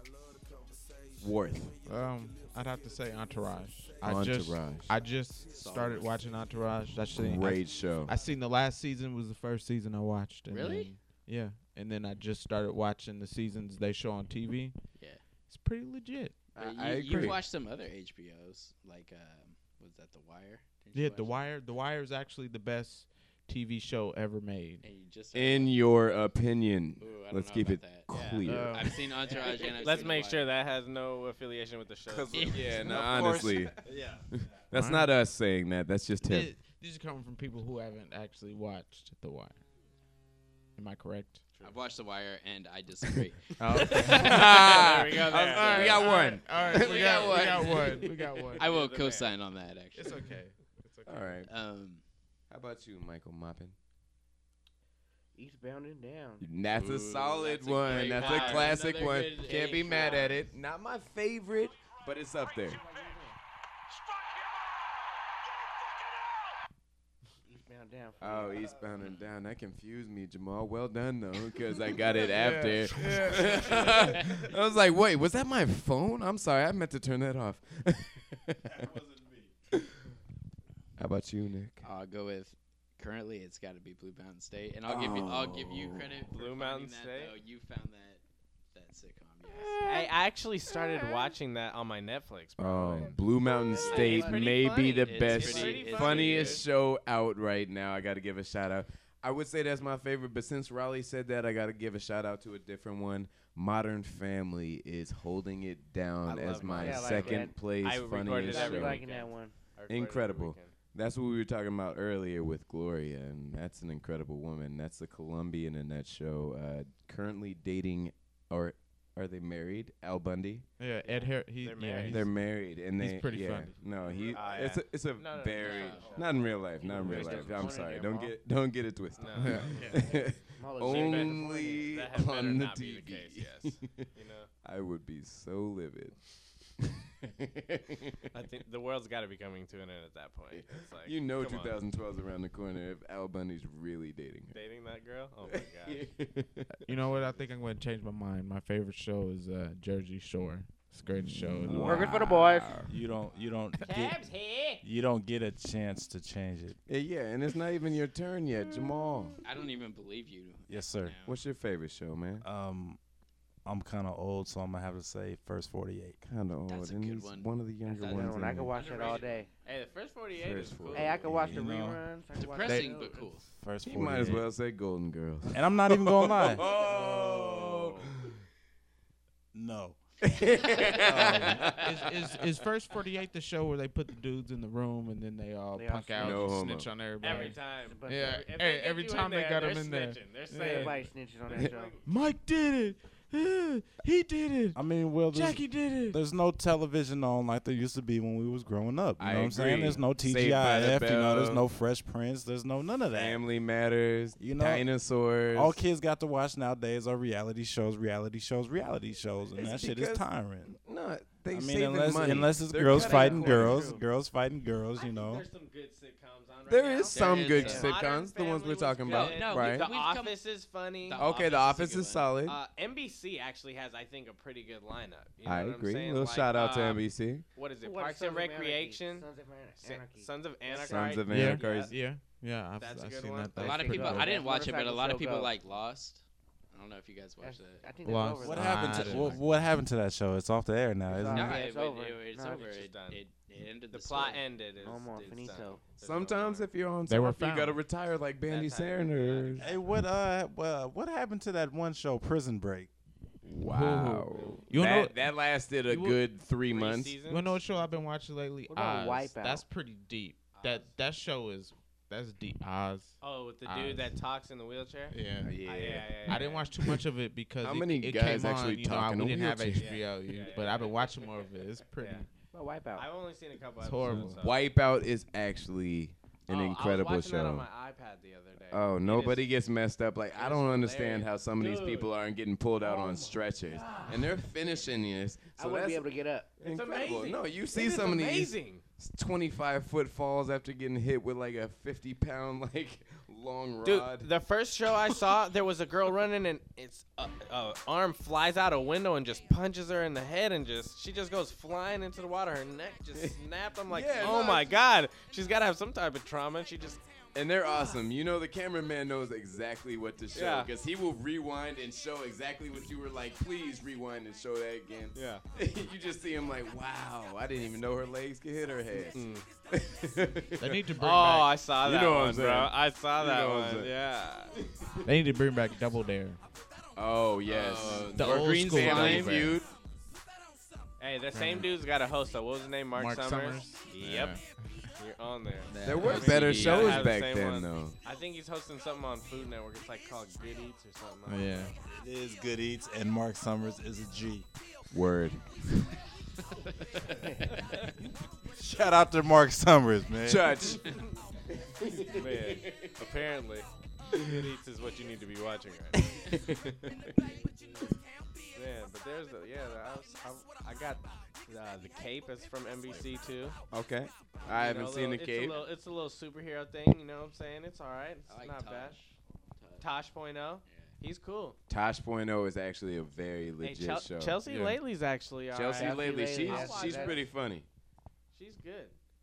Worth. Um, I'd have to say Entourage. I just, Entourage. I just started watching Entourage. That's the- I- Great show. I seen the last season was the first season I watched. and Really? then- yeah, and then I just started watching the seasons they show on TV. Yeah. it's pretty legit. But you, I You've agree. watched some other HBOs, like um, was that The Wire? Didn't you Yeah, watch The that? Wire. The Wire is actually the best TV show ever made. And you just In your opinion, Ooh, I don't let's know keep it about that. Yeah. clear. Um, I've seen Entourage and I've Let's seen make Wire. sure that has no affiliation with the show. yeah, no, Of course. honestly, yeah. that's Alright. not us saying that. That's just him. Th- These are coming from people who haven't actually watched The Wire. Am I correct? I've watched The Wire and I disagree. Oh. There we go I'm sorry, we got All right, one. all right, We got one. We got one. I You're will the co-sign man. on that. Actually, It's okay. It's okay. All right. Um, How about you, Michael Moppin? Eastbound and down. That's a solid one. that's a classic one. Can't be mad at it. Not my favorite, but it's up there. Eastbound down. Oh, Eastbound and Down. That confused me, Jamal. Well done, though, because I got it after. Yeah. I was like, wait, was that my phone? I'm sorry. I meant to turn that off. that wasn't me. How about you, Nick? I'll go with. Currently, it's got to be Blue Mountain State, and I'll give you I'll give you Oh. credit. For Blue finding Mountain that, State? Though. You found that that sitcom. Yes. I actually started watching that on my Netflix. Oh, Blue Mountain State pretty may funny. be the It's best, pretty- it's funniest pretty show out right now. I got to give a shout out. I would say that's my favorite, but since Raleigh said that, I got to give a shout out to a different one. Modern Family is holding it down I as love my Modern Family. second Yeah, I like place that. I recorded funniest every show. weekend. that one. incredible. That's what we were talking about earlier with Gloria, and that's an incredible woman. That's the Colombian in that show, uh, currently dating, or are they married? Al Bundy. Yeah, Ed Her- he- They're yeah, married. he's- they're married, and he's they. pretty yeah, funny. No, he. Ah, It's a, yeah. it's No, a no, no, very no, not in real life. Not in Yeah, real it's life. just I'm funny sorry. to Don't mom. get don't get it twisted. No, no, yeah. Mama's shit back in the morning. Only That had better on the not be TV. the case, yes. You know? I would be so livid. I think the world's got to be coming to an end at that point. It's like you know, come on. 2012 is around the corner if Al Bundy's really dating her. dating that girl. Oh my god. You know what? I think I'm going to change my mind. My favorite show is uh, Jersey Shore. It's the greatest show. in the world. You don't. You don't. Tabs Get, here. you don't get a chance to change it. Yeah, yeah, and it's not even your turn yet, Jamal. I don't even believe you. Yes, sir. What's your favorite show, man? Um, I'm kind of old, so I'm gonna have to say first 48. Kind of old. That's and he's One of the younger ones. in there. it all day. Hey, the first 48 First is cool. 48. Hey, I could watch the You know, reruns, I could watch Depressing, the but cool. First He might as 48. well say Golden Girls. And I'm not even gonna lie. No. is, is, is first 48 the show where they put the dudes in the room and then they all They all punk out No and homo. snitch on everybody Every time. But yeah if they hey, get every you in time they there, got they're them in there snitching. They're Yeah. saying- Everybody snitches on that show. Mike did it he did it I mean, well, there's- Jackie did it There's no television on like there used to be when we was growing up. You I know what I'm saying? agree. There's no Saved by the TGIF. You know, there's Bell. no Fresh Prince. There's no none of that. Family Matters. You know, dinosaurs. All kids got to watch nowadays are reality shows, reality shows, reality shows, and It's that shit is because- tyrant. No, they I mean, saving unless money. unless it's They're girls cutting fighting corners. girls, girls fighting girls. You know, There's some good sitcoms on right There now. is some good Modern sitcoms, the ones Family we're was talking good. about, No, right? The we've Office is funny. okay, The Office is solid. Uh, NBC actually has, I think, a pretty good lineup. You know I what I'm agree. saying? Little Like, shout out to um, NBC. What is it? What, Parks Sons and of Anarchy. Recreation. Sons of Anar- Sa- Anarchy. Sons of That's Anarchy. Sons of Yeah. Anarchy. Yeah. Yeah, I've- That's a I've good seen one. that. A That's lot of pretty people. good. I didn't watch it, but a Motorcycle lot of Show people Go. like Lost. I don't know if you guys watched that. I think Well, that's over. what though. happened to what, what happened to that show? It's off the air now, isn't No, it? it, it's it- over. it- it's No, over. it's It, it, it ended. The, plot story. ended. It's, No more, it's finito. done. Sometimes if you're on They were top, you gotta found. retire like Bandy That's how Sanders. Hey, what uh, well, what happened to that one show, Prison Break? Wow. You that, know- that lasted a you will- good three months. You wanna know what show I've been watching lately? What Oz. about Wipeout? That's pretty deep. That that show is that's deep. Oz. Oh, with the Oz. dude that talks in the wheelchair. Uh, Yeah. Ah, yeah, yeah, yeah, I didn't yeah. watch too much of it because Oh, How it, many it guys came actually on, you know, talk I- in a we didn't have wheelchair? HBO, you- but I've been watching more of it. It's pretty. Well, Wipeout. I've only seen a couple. It's episodes, horrible. so- Wipeout is actually an Oh, I was incredible watching show. that on my iPad the other day. Oh, It nobody gets messed up. Like it I is don't understand hilarious. Oh how some of these Dude. people aren't getting pulled out on stretchers, and they're finishing this. I So wouldn't that's be able to get up. It's incredible. amazing. No, you It see is some of these amazing. 25 foot falls after getting hit with like a 50 pound like long rod. Dude, the first show I saw, there was a girl running, and its uh, uh, arm flies out a window and just punches her in the head, and just she just goes flying into the water. Her neck just snapped. I'm like, Yeah, oh no, my it's- god, she's got to have some type of trauma. and She just And they're awesome. You know, the cameraman knows exactly what to show Yeah. because he will rewind and show exactly what you were like. Please rewind and show that again. Yeah. you just see him like, wow, I didn't even know her legs could hit her head. Hmm. They need to oh, bring back. I saw You that know what I'm one, bro. saying. I saw You that know what I'm one. saying. Yeah. They need to bring back Double Dare. Oh yes, Uh, the Or old Green school Family Double Dare. Feud. Hey, the same dude's got a host. though. What was his name? Mark, Mark Summers. Summers? Yep. You're on there. There were better uh, he shows had the back same then, one. though. I think he's hosting something on Food Network. It's like called Good Eats or something. Oh, yeah. It is Good Eats, and Mark Summers is a G. Word. Shout out to Mark Summers, man. Judge. Man, apparently, Good Eats is what you need to be watching right now. Man, but there's the yeah. I, was, I, I got uh, the cape is from NBC too. Okay, I You know, haven't seen little- the it's a cape. little- It's a little superhero thing, you know what I'm saying? It's all right. It's like not Tosh. bad. Tosh. Tosh.0. He's cool. Tosh.0 is actually a very legit hey, Chel- show. Chelsea Lately's actually all right. Chelsea Lately, Lately, she's yeah. she's That's- pretty funny. She's good.